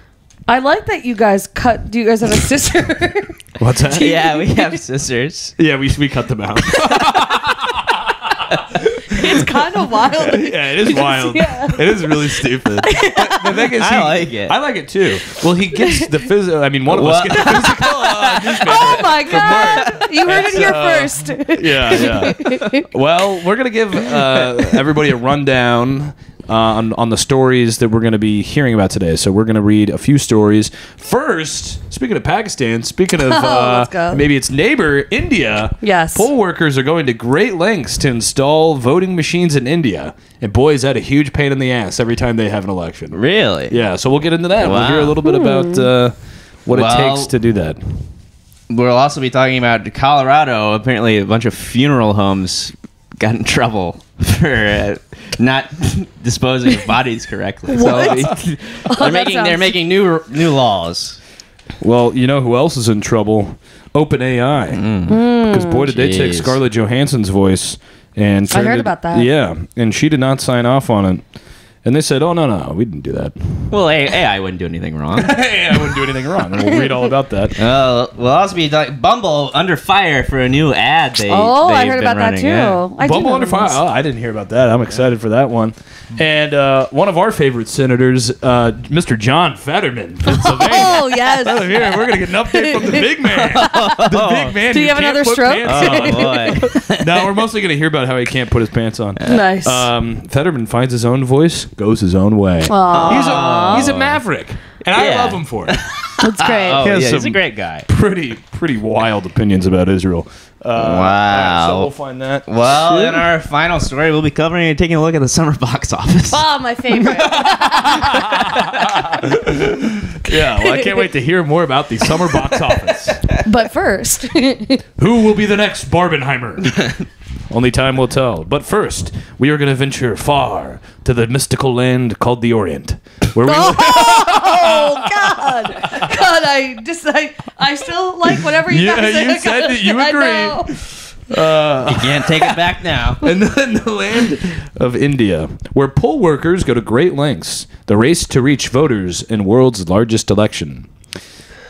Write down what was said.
I like that you guys cut. Do you guys have a sister? What's that? yeah, we have sisters. Yeah, we we cut them out. it's kind of wild. yeah, it is wild. Yeah. It is really stupid. the thing is, I he- like it. I like it too. Well, he gets the physical. I mean, one of us Well- gets the physical. Uh, newspaper. Oh my god! You heard it here uh, first. yeah, yeah. Well, we're gonna give uh, everybody a rundown. Uh, on, on the stories that we're going to be hearing about today. So, we're going to read a few stories. First, speaking of Pakistan, speaking of uh, maybe its neighbor, India, Yes. poll workers are going to great lengths to install voting machines in India. And boy, is that a huge pain in the ass every time they have an election. Really? Yeah, so we'll get into that. We'll hear a little bit about uh, what Well- it takes to do that. We'll also be talking about Colorado. Apparently, a bunch of funeral homes got in trouble for uh, not disposing of bodies correctly. So What? they- Oh, they're that making they're making new new laws. Well, you know who else is in trouble? OpenAI. Mm. Because boy, did they take Scarlett Johansson's voice and I heard it- about that. Yeah, and she did not sign off on it. And they said, "Oh no, no, we didn't do that. Well, A- AI wouldn't do anything wrong. hey, I wouldn't do anything wrong." We'll read all about that. Uh, we'll also be like Bumble under fire for a new ad. They oh, I heard been about that too. yeah. I Bumble under fire. Oh, I didn't hear about that. I'm excited for that one. And uh, one of our favorite senators, uh, Mr. John Fetterman, Pennsylvania. Oh yes. Oh, here we're gonna get an update from the big man. The big man. Do you have another stroke? pants Oh no, we're mostly gonna hear about how he can't put his pants on. nice. Um, Fetterman finds his own voice, goes his own way. Aw. He's a he's a maverick, and I Yeah. love him for it. That's great. Oh He yeah, he's a some- great guy. pretty pretty wild opinions about Israel. Uh, Wow. So we'll find that. Well, in our final story, we'll be covering and taking a look at the summer box office. Oh, my favorite. yeah, well, I can't wait to hear more about the summer box office. but first, Who will be the next Barbenheimer? Only time will tell. But first, we are going to venture far to the mystical land called the Orient, where we oh God, God, I just I, I still like whatever you Yeah, guys you said that you I agree. know. you can't take it back now. and then the land of India, where poll workers go to great lengths. The race to reach voters in world's largest election.